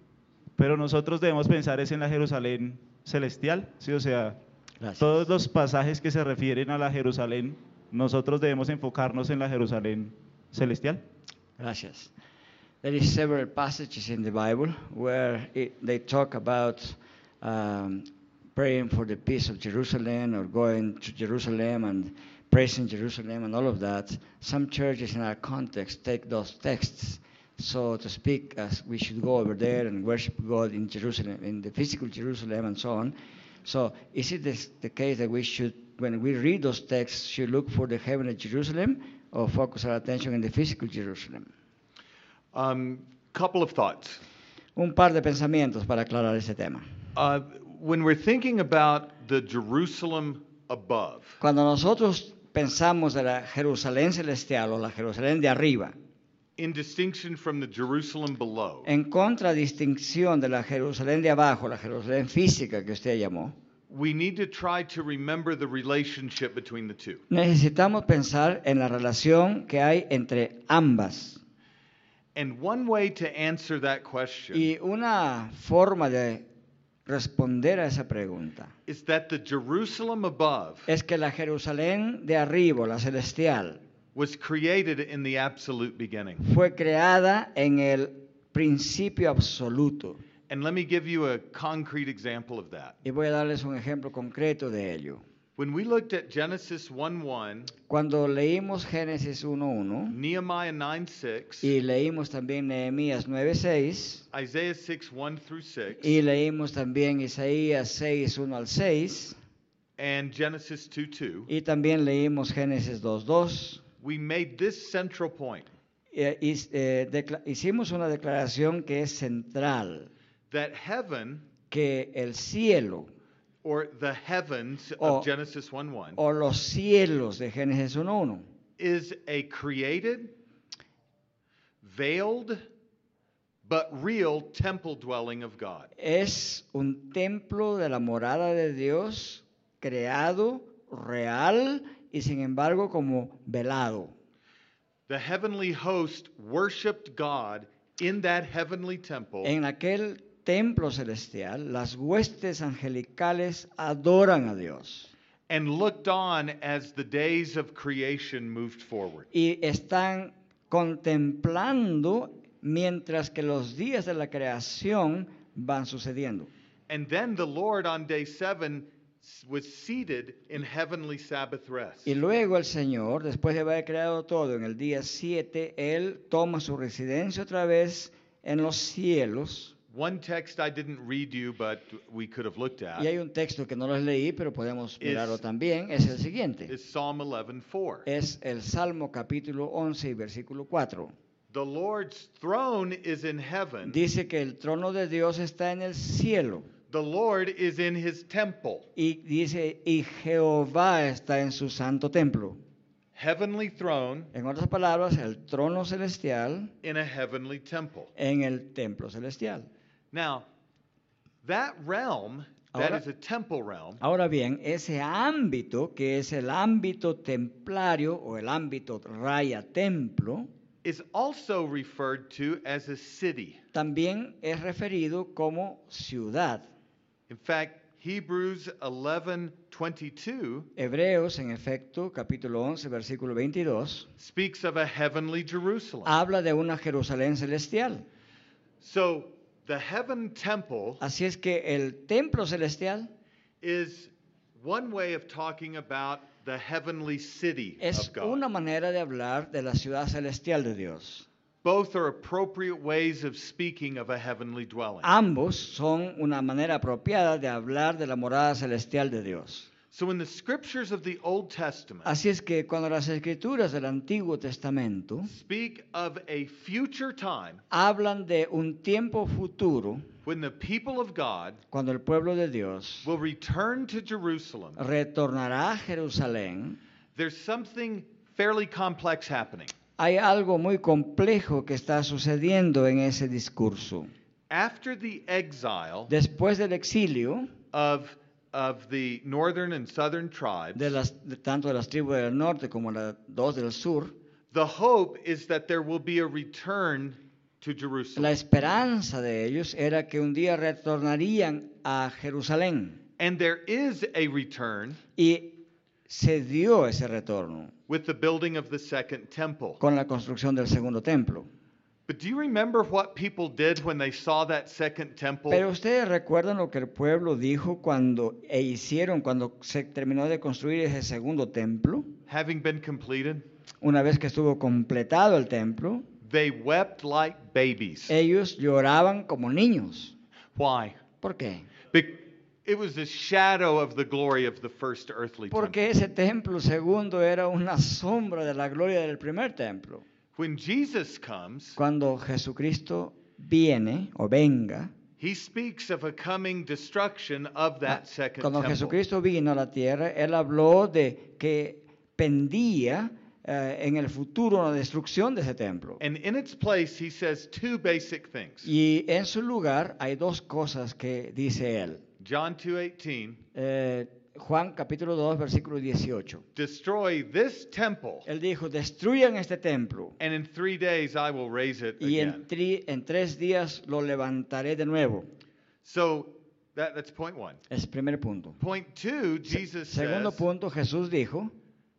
pero nosotros debemos pensar es en la Jerusalén celestial, ¿sí? O sea, Gracias. todos los pasajes que se refieren a la Jerusalén, nosotros debemos enfocarnos en la Jerusalén celestial. Gracias. There is several passages in the Bible where it, they talk about um, praying for the peace of Jerusalem or going to Jerusalem and praising Jerusalem and all of that. Some churches in our context take those texts, so to speak, as we should go over there and worship God in Jerusalem, in the physical Jerusalem and so on. So is it this, the case that we should, when we read those texts, should look for the heavenly Jerusalem or focus our attention in the physical Jerusalem? Um, couple of thoughts. Un par de pensamientos para aclarar este tema. Uh, when we're thinking about the Jerusalem above, Cuando nosotros pensamos de la Jerusalén celestial o la Jerusalén de arriba, in distinction from the Jerusalem below, en contradistinción de la Jerusalén de abajo, la Jerusalén física que usted llamó, we need to try to remember the relationship between the two. necesitamos pensar en la relación que hay entre ambas. And one way to answer that question Y una forma de responder a esa pregunta is that the Jerusalem above es que la Jerusalén de arriba, la celestial, was created in the absolute beginning. fue creada en el principio absoluto. And let me give you a concrete example of that. Y voy a darles un ejemplo concreto de ello. When we looked at Genesis 1 1, Cuando leímos Génesis 1.1 Nehemiah 9 6, y leímos también Nehemías 9.6 Isaiah 6 1 through 6, y leímos también Isaías 6.1 al 6 and Genesis 2 2, y también leímos Génesis 2.2, we made this central point eh, his- eh, decla- hicimos una declaración que es central, that heaven que el cielo or the heavens O- of Genesis 1 1 o los cielos de Génesis 1.1 is a created, veiled, but real temple dwelling of God. es un templo de la morada de Dios creado, real y sin embargo como velado. The heavenly host worshiped God in that heavenly temple. En aquel templo celestial, las huestes angelicales adoran a Dios and looked on as the days of creation moved forward. y están contemplando mientras que los días de la creación van sucediendo. And then the Lord on day seven s- was seated in heavenly Sabbath rest. Y luego el Señor, después de haber creado todo en el día 7, Él toma su residencia otra vez en los cielos. One text I didn't read you, but we could have looked at Y hay un texto que no los leí, pero podemos Es- mirarlo también. Es el siguiente. is Psalm 11:4. Es el Salmo capítulo 11 y versículo 4. The Lord's throne is in heaven. Dice que el trono de Dios está en el cielo. The Lord is in his temple. Y dice, y Jehová está en su santo templo. Heavenly throne En otras palabras, el trono celestial in a heavenly temple. en el templo celestial. Now, that realm, that Ahora- is a temple realm, Ahora bien, ese ámbito, que es el ámbito templario o el ámbito raya templo, is also referred to as a city. también es referido como ciudad. In fact, Hebrews 11:22 Hebreos, en efecto, capítulo 11, versículo 22, speaks of a heavenly Jerusalem. habla de una Jerusalén celestial. so the heaven temple Así es que el templo celestial is one way of talking about the heavenly city es of God. una manera de hablar de la ciudad celestial de Dios. Both are appropriate ways of speaking of a heavenly dwelling. Ambos son una manera apropiada de hablar de la morada celestial de Dios. so in the scriptures of the Old Testament Así es que cuando las escrituras del Antiguo Testamento speak of a future time hablan de un tiempo futuro, when the people of God cuando el pueblo de Dios will return to Jerusalem, retornará a Jerusalén, there's something fairly complex happening. Hay algo muy complejo que está sucediendo en ese discurso. After the exile Después del exilio of of, of the northern and southern tribes, de las, de tanto de las tribus del norte como las dos del sur, the hope is that there will be a return to Jerusalem. la esperanza de ellos era que un día retornarían a Jerusalén. and there is a return Y se dio ese retorno with the building of the second temple. con la construcción del segundo templo. But do you remember what people did when they saw that second temple? Pero ustedes recuerdan lo que el pueblo dijo cuando e hicieron cuando se terminó de construir ese segundo templo, Having been completed, una vez que estuvo completado el templo, they wept like babies. ellos lloraban como niños. Why? ¿Por qué? Be- it was a shadow of the glory of the first earthly temple. Porque ese templo segundo era una sombra de la gloria del primer templo. When Jesus comes, Cuando Jesucristo viene o venga, he speaks of a coming destruction of that second ah, cuando temple. Jesucristo vino a la tierra, él habló de que pendía eh, en el futuro una destrucción de ese templo. And in its place, he says two basic things. Y en su lugar hay dos cosas que dice él. John 2:18, Eh, Juan capítulo 2, versículo 18. destroy this temple, Él dijo, destruyan este templo and in three days I will raise it y again. en, tri- en tres días lo levantaré de nuevo. So that, that's point one. Es el primer punto. Point two, Se- Jesus Segundo says, punto, Jesús dijo,